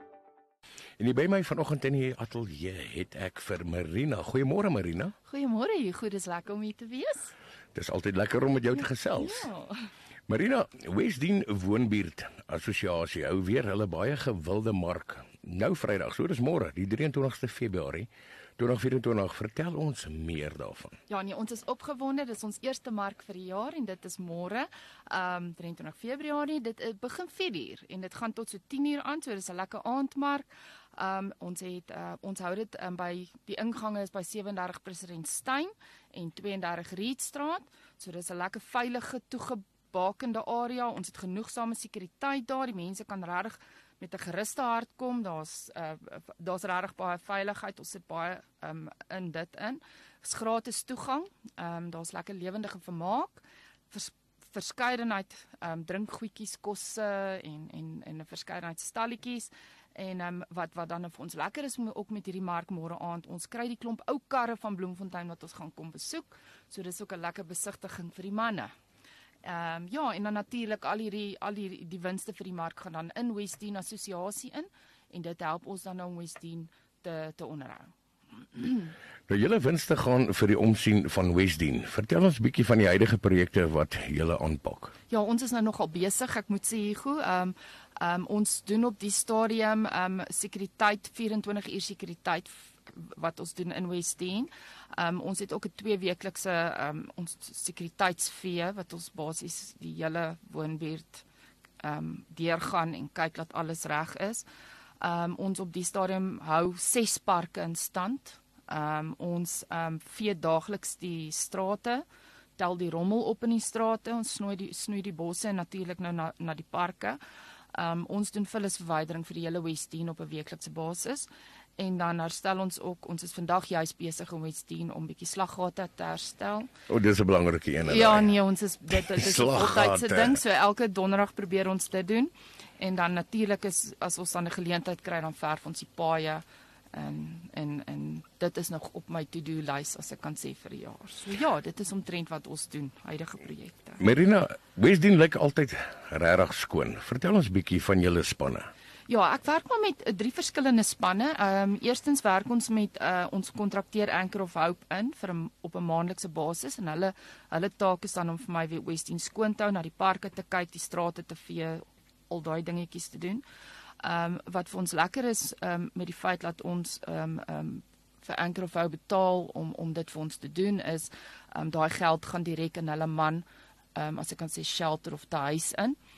En hier by my vanoggend in die ateljee het ek vir Marina. Goeiemôre Marina. Goeiemôre, jy goed, dis lekker om hier te wees. Dis altyd lekker om met jou te gesels. Ja. Marina, Westdien Woonbuurt Assosiasie hou weer hulle baie gewilde mark. Nou Vrydag, so dis môre, die 23ste Februarie 2024. Vertel ons meer daarvan. Ja, nee, ons is opgewonde. Dis ons eerste mark vir die jaar en dit is môre, ehm um, 23 Februarie. Dit uh, begin 4uur en dit gaan tot so 10uur aan. So dis 'n lekker aandmark. Ehm um, ons het uh, ons hou dit um, by die ingange is by 37 President Steyn en 32 Rietstraat. So dis 'n lekker veilige toegebakende area. Ons het genoegsame sekuriteit daar. Die mense kan regtig met 'n geruste hart kom. Daar's uh, daar's regtig baie veiligheid. Ons sit baie um, in dit in. Dis gratis toegang. Ehm um, daar's lekker lewendige vermaak. Vers, verskeidenheid ehm um, drinkgoedjies, kosse en en en 'n verskeidenheid stalletjies. En ehm um, wat wat dan vir ons lekker is ook met hierdie mark môre aand, ons kry die klomp ou karre van Bloemfontein wat ons gaan kom besoek. So dis ook 'n lekker besigtiging vir die manne. Ehm um, ja, en dan natuurlik al hierdie al hierdie die winste vir die mark gaan dan in Westdien Assosiasie in en dit help ons dan om Westdien te te onderhou. Nou julle winste gaan vir die omsien van Westdien. Vertel ons bietjie van die huidige projekte wat julle aanpak. Ja, ons is nou nogal besig, ek moet sê Hugo. Ehm um, um, ons doen op die stadium ehm um, sekuriteit 24 uur sekuriteit wat ons doen in Westdien. Ehm um, ons het ook 'n twee weeklikse ehm um, ons sekuriteitsvee wat ons basies die hele woonbuurt ehm um, deurgaan en kyk dat alles reg is. Ehm um, ons op die stadium hou 6 parke in stand. Ehm um, ons ehm um, vee daagliks die strate tel die rommel op in die strate ons snoei die snoei die bosse en natuurlik nou na na die parke. Um, ons doen vullisverwydering vir die hele Westdien op 'n weeklikse basis en dan herstel ons ook ons is vandag juis besig om te doen om bietjie slaggate te herstel. O, dis 'n belangrike een. Ja, nee, ons is dit dit is altyd se ding, so elke donderdag probeer ons dit doen. En dan natuurlik is as ons dan 'n geleentheid kry dan verf ons die paaie en en en dit is nog op my to-do lys as ek kan sê vir die jaar. So ja, dit is omtrent wat ons doen, huidige projekte. Marina, Wesdien lyk altyd regtig skoon. Vertel ons bietjie van julle spanne. Ja, ek werk maar met uh, drie verskillende spanne. Ehm um, eerstens werk ons met uh, ons kontrakteur Anchor of Hope in vir 'n op 'n maandelikse basis en hulle hulle taak is dan om vir my weer Westin skoon te hou, na die parke te kyk, die strate te vee, al daai dingetjies te doen. Ehm um, wat vir ons lekker is ehm um, met die feit dat ons ehm um, ehm um, vir Hope betaal om om dit vir ons te doen is ehm um, daai geld gaan direk in hulle man ehm um, as ek kan sê shelter of die huis in.